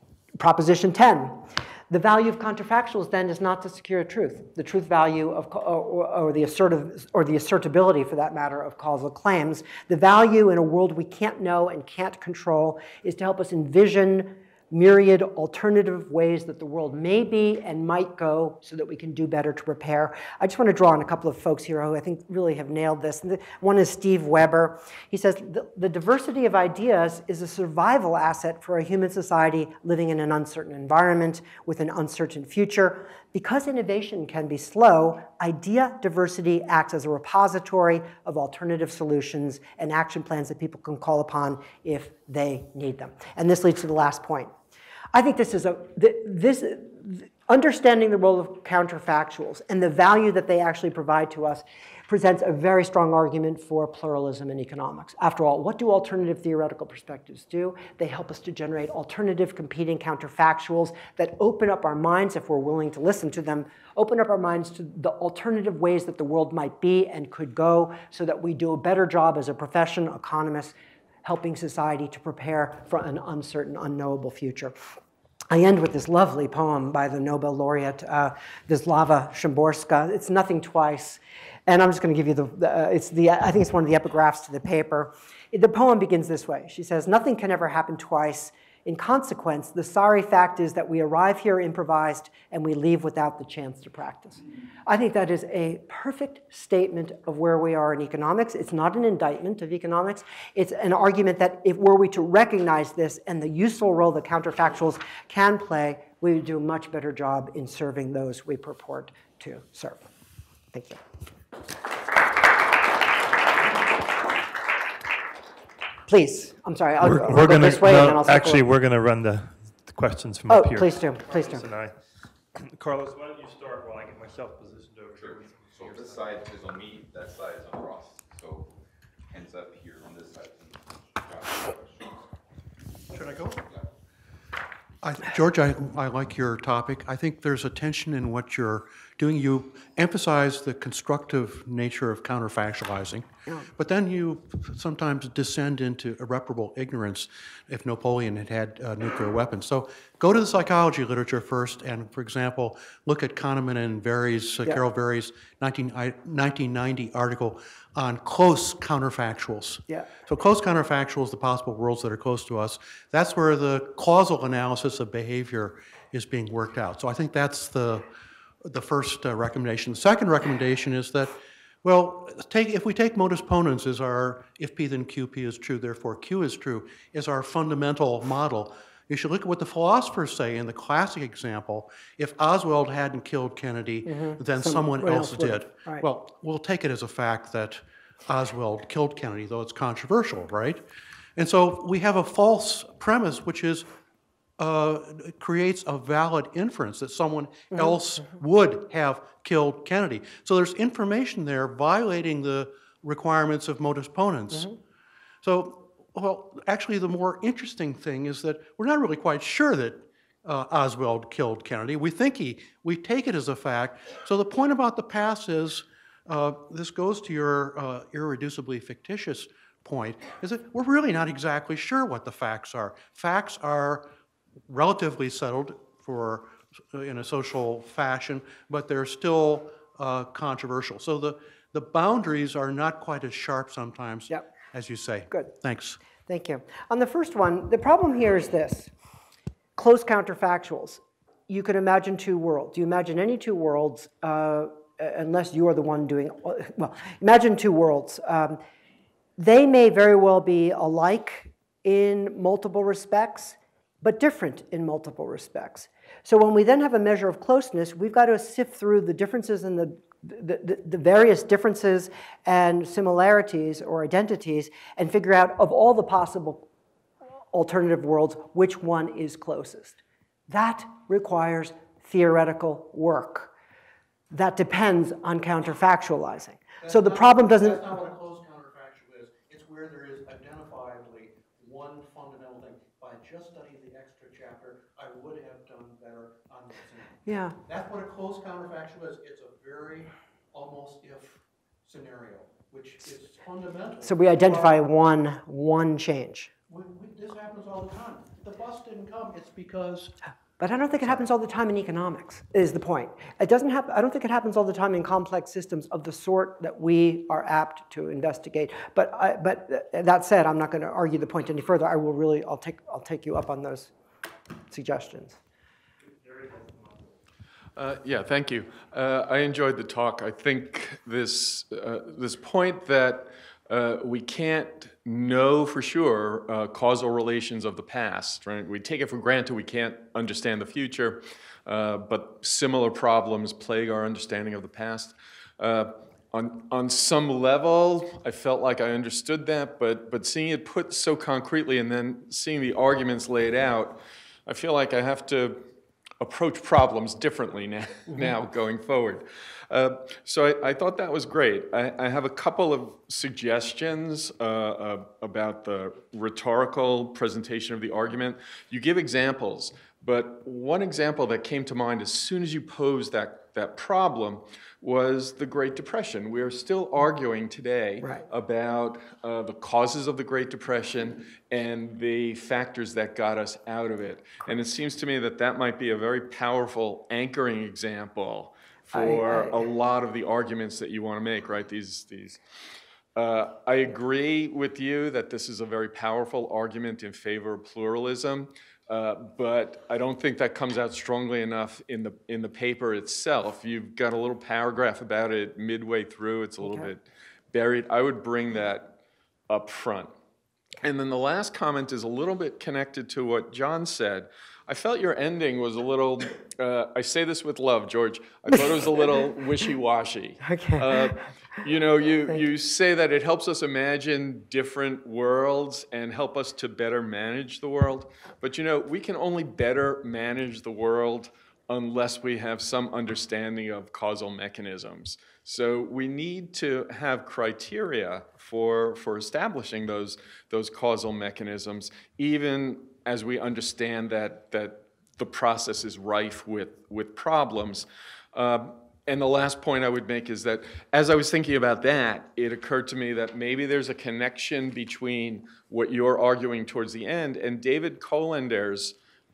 Proposition 10. The value of counterfactuals then is not to secure truth. The truth value of, or, or, the assertive, or the assertability for that matter of causal claims. The value in a world we can't know and can't control is to help us envision myriad alternative ways that the world may be and might go so that we can do better to prepare. I just want to draw on a couple of folks here who I think really have nailed this. One is Steve Weber. He says, the, diversity of ideas is a survival asset for a human society living in an uncertain environment with an uncertain future. Because innovation can be slow, idea diversity acts as a repository of alternative solutions and action plans that people can call upon if they need them. And this leads to the last point. I think this is a, this, understanding the role of counterfactuals and the value that they actually provide to us presents a very strong argument for pluralism in economics. After all, what do alternative theoretical perspectives do? They help us to generate alternative competing counterfactuals that open up our minds, if we're willing to listen to them, open up our minds to the alternative ways that the world might be and could go so that we do a better job as a profession, economists, helping society to prepare for an uncertain, unknowable future. I end with this lovely poem by the Nobel laureate uh, Wisława Szymborska. It's Nothing Twice. And I'm just going to give you the, the uh, it's the, I think it's one of the epigraphs to the paper. The poem begins this way. She says, Nothing can ever happen twice. In consequence, the sorry fact is that we arrive here improvised and we leave without the chance to practice. I think that is a perfect statement of where we are in economics. It's not an indictment of economics. It's an argument that if were we to recognize this and the useful role that counterfactuals can play, we would do a much better job in serving those we purport to serve. Thank you. Please, I'm sorry, I'll, We're, I'll we're go gonna, this way and then I'll actually, we're gonna run the, the questions from Oh, up here. please do, please do. And I, Carlos, why don't you start while I get myself positioned over Sure. here? So this side is on me, that side is on Ross. So hands up here on this side. Should I go? I, George, I, I like your topic. I think there's a tension in what you're doing. You emphasize the constructive nature of counterfactualizing, but then you sometimes descend into irreparable ignorance if Napoleon had had uh, nuclear weapons. So go to the psychology literature first, and for example, look at Kahneman and Varey's, uh, Yeah. Carol Varey's 19, I- 1990 article on close counterfactuals. Yeah. So close counterfactuals, the possible worlds that are close to us, that's where the causal analysis of behavior is being worked out. So I think that's the, the first uh, recommendation. The second recommendation is that, well, take, if we take modus ponens as our, if P then QP is true, therefore Q is true, is our fundamental model, you should look at what the philosophers say in the classic example. If Oswald hadn't killed Kennedy, then someone someone else else did. right. Well, we'll take it as a fact that Oswald killed Kennedy, though it's controversial, right? And so we have a false premise, which is uh, creates a valid inference that someone else would have killed Kennedy. So there's information there violating the requirements of modus ponens. So, well, actually, the more interesting thing is that we're not really quite sure that uh, Oswald killed Kennedy. We think he, we take it as a fact. So the point about the past is, uh, this goes to your uh, irreducibly fictitious point, is that we're really not exactly sure what the facts are. Facts are relatively settled for, in a social fashion, but they're still uh, controversial. So the, the boundaries are not quite as sharp sometimes, Yep. as you say. Good. Thanks. Thank you. On the first one, the problem here is this. Close counterfactuals. You can imagine two worlds. You imagine any two worlds, uh, unless you are the one doing, well, imagine two worlds. Um, they may very well be alike in multiple respects, but different in multiple respects. So when we then have a measure of closeness, we've got to sift through the differences in the, the, the, the various differences and similarities or identities and figure out of all the possible alternative worlds, which one is closest. That requires theoretical work. That depends on counterfactualizing. So the problem doesn't, That's not what a closed counterfactual is. It's where there is identifiably one fundamental thing. If I had just studied the extra chapter, I would have done better on this. Yeah. That's what a closed counterfactual is. It's a very almost if scenario, which is fundamental. So we identify one, one change. We- this happens all the time. The bus didn't come, it's because But I don't think it happens all the time in economics, is the point. It doesn't happen, I don't think it happens all the time in complex systems of the sort that we are apt to investigate. But, I, but that said, I'm not going to argue the point any further. I will really, I'll take, I'll take you up on those suggestions. Uh, Yeah, thank you. Uh, I enjoyed the talk. I think this, uh, this point that uh, we can't know for sure uh, causal relations of the past, right? We take it for granted we can't understand the future, uh, but similar problems plague our understanding of the past. On, on some level, I felt like I understood that, but, but seeing it put so concretely and then seeing the arguments laid out, I feel like I have to approach problems differently now, now going forward. Uh, so I, I thought that was great. I, I have a couple of suggestions uh, uh, about the rhetorical presentation of the argument. You give examples, but one example that came to mind as soon as you posed that, that problem was the Great Depression. We are still arguing today Right. about uh, the causes of the Great Depression and the factors that got us out of it. And it seems to me that that might be a very powerful anchoring example for I- a lot of the arguments that you want to make, right? These, these. Uh, I agree with you that this is a very powerful argument in favor of pluralism, uh, but I don't think that comes out strongly enough in the, in the paper itself. You've got a little paragraph about it midway through, it's a little Okay. bit buried. I would bring that up front. And then the last comment is a little bit connected to what John said. I felt your ending was a little, uh, I say this with love, George, I thought it was a little wishy-washy. Okay. Uh, You know, you, you say that it helps us imagine different worlds and help us to better manage the world. But you know, we can only better manage the world unless we have some understanding of causal mechanisms. So we need to have criteria for, for establishing those, those causal mechanisms, even as we understand that, that the process is rife with, with problems. Um, and the last point I would make is that as I was thinking about that, it occurred to me that maybe there's a connection between what you're arguing towards the end and David Colander's